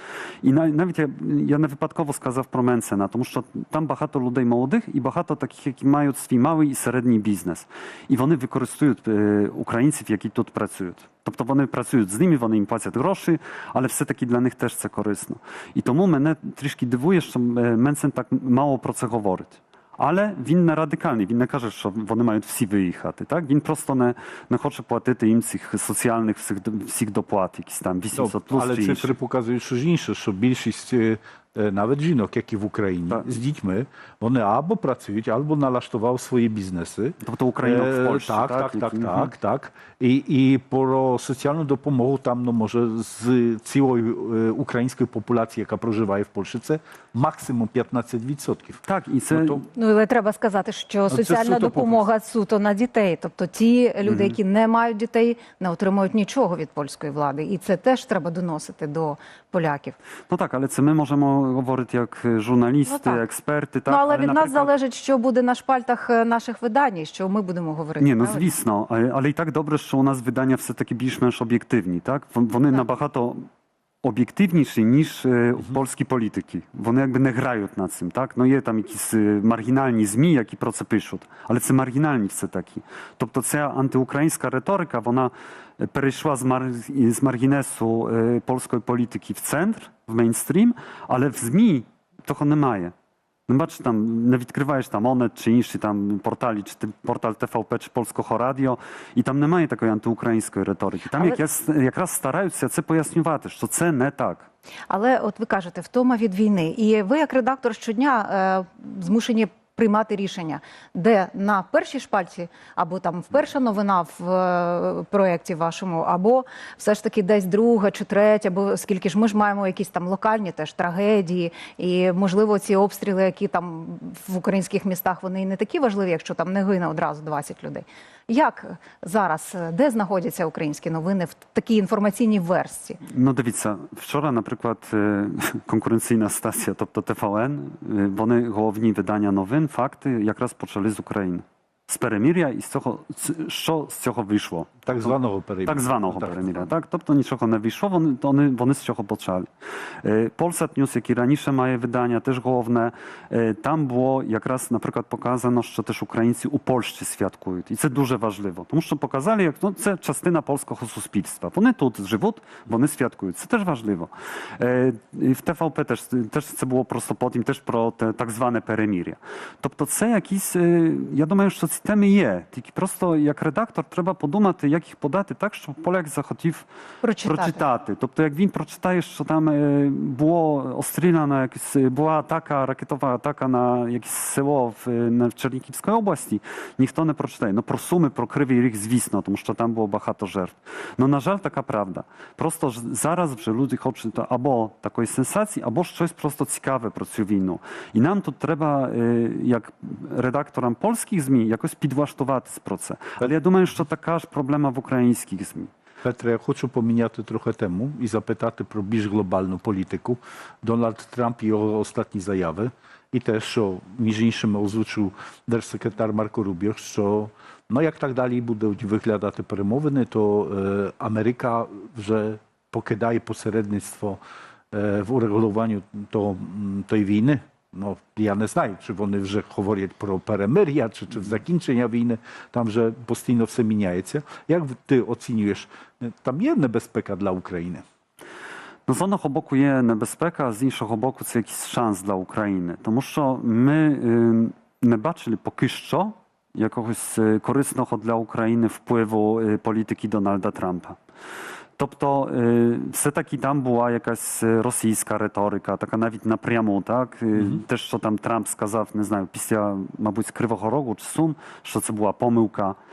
І навіть я, не випадково сказав про Менсена, тому що там багато людей молодих і багато таких, які мають свій малий і середній бізнес. І вони використовують е, українців, які тут працюють. Тобто вони працюють з ними, вони їм платять гроші, але все-таки для них теж це корисно. І тому мене трішки дивує, що е, Менсен так мало про це говорить. ale win na radykalny, win na że one mają wsi wyjechaty, tak? Win prosto na, na chocze płatyty im tych socjalnych, wsi do płaty, jakiś Ale czy pokazujesz już inny, że większość навіть жінок, які в Україні Так. з дітьми, вони або працюють, або налаштували свої бізнеси. Тобто українок Е, в Польщі, так, так? так, так. І, і про соціальну допомогу там, ну, може, з цілої української популяції, яка проживає в Польщі, це максимум 15%. Так, і це Ну, то- Ну, але треба сказати, що соціальна суто допомога суто на дітей. Тобто ті люди, які не мають дітей, не отримують нічого від польської влади. І це теж треба доносити до поляків. Ну так, але це ми можемо говорити як е, журналісти, Ну, так. експерти. Так, ну, але від нас залежить, що буде на шпальтах е, наших видань, і що ми будемо говорити. Ні, ну правильно? звісно, але, але і так добре, що у нас видання все-таки більш-менш об'єктивні. Так? Вон- Вони Так. набагато obiektywniejszy niż e, mhm. polskie polityki. One jakby nie grają nad tym, tak? No jest tam jakiś e, marginalni zmi, jak i proce pyszut, ale co marginalni chce taki. To to cała antyukraińska retoryka, ona e, przyszła z, marginesu polskiej polityki w centr, w mainstream, ale w zmi to one mają. Ну, бачиш, там не відкриваєш там Онет чи інші там порталі, чи портал ТВП чи Польського радіо, і там немає такої антиукраїнської риторики. Там Але- якраз, якраз стараються це пояснювати, що це не так. Але от ви кажете, втома від війни. І ви, як редактор щодня, е, змушені приймати рішення, де на першій шпальці, або там перша новина в е, проєкті вашому, або все ж таки десь друга чи третя, бо скільки ж ми ж маємо якісь там локальні теж трагедії, і можливо ці обстріли, які там в українських містах, вони і не такі важливі, якщо там не гине одразу 20 людей. Як зараз, е, де знаходяться українські новини в такій інформаційній версті? Ну, дивіться, вчора, наприклад, е, конкуренційна стація, тобто е, вони головні видання новин, факти якраз почали з України. З перемір'я і з цього, що з цього вийшло? Так званого перемір'я. Так званого Так. перемір'я, так? Тобто нічого не вийшло, вони, вони, вони з цього почали. Е, Polsat News, які раніше має видання, теж головне, е, там було якраз, наприклад, показано, що теж українці у Польщі святкують. І це дуже важливо, тому що показали, як ну, це частина польського суспільства. Вони тут живуть, вони святкують. Це теж важливо. Е, і В ТВП теж, теж це було просто потім теж про те так зване перемір'я. Тобто це якісь, я думаю, що ці теми є. Тільки просто як редактор треба подумати, як яких подати так, щоб поляк захотів прочитати. прочитати. Тобто, як він прочитає, що там було остріляно, якісь була атака, ракетова атака на якесь село в, в Чернігівській області, ніхто не прочитає. Ну про суми, про кривий ріг, звісно, тому що там було багато жертв. Ну на жаль, така правда. Просто зараз вже люди хочуть або такої сенсації, або щось просто цікаве про цю війну. І нам тут треба, як редакторам польських змі, якось підвлаштуватись про це. Але я думаю, що така ж проблема програма в українських змі. Петре, я хочу поміняти трохи тему і запитати про більш глобальну політику. Дональд Трамп і його останні заяви, і те, що між іншим озвучив держсекретар Марко Рубіо, що no jak tak dalej będą wyglądać te przemowy, to e, Ameryka, że pokedaje pośrednictwo e, w uregulowaniu to, tej winy, no, ja nie znam, czy oni już mówią o peremerii, czy, w zakończeniu wojny, tam, że postojno wszystko. Jak ty oceniujesz, e, tam jest niebezpieka dla Ukrainy? No, z jednego boku jest niebezpieka, z innego boku jest jakiś szans dla Ukrainy. To że my y, nie baczyli pokyszczo jakoś e, korzystnego dla Ukrainy wpływu e, polityki Donalda Trumpa. Тобто, е, все-таки там була якась е, російська риторика, така навіть напряму, так? Е, Те, що там Трамп сказав, не знаю, після, мабуть, з Кривого Рогу чи Сум, що це була помилка.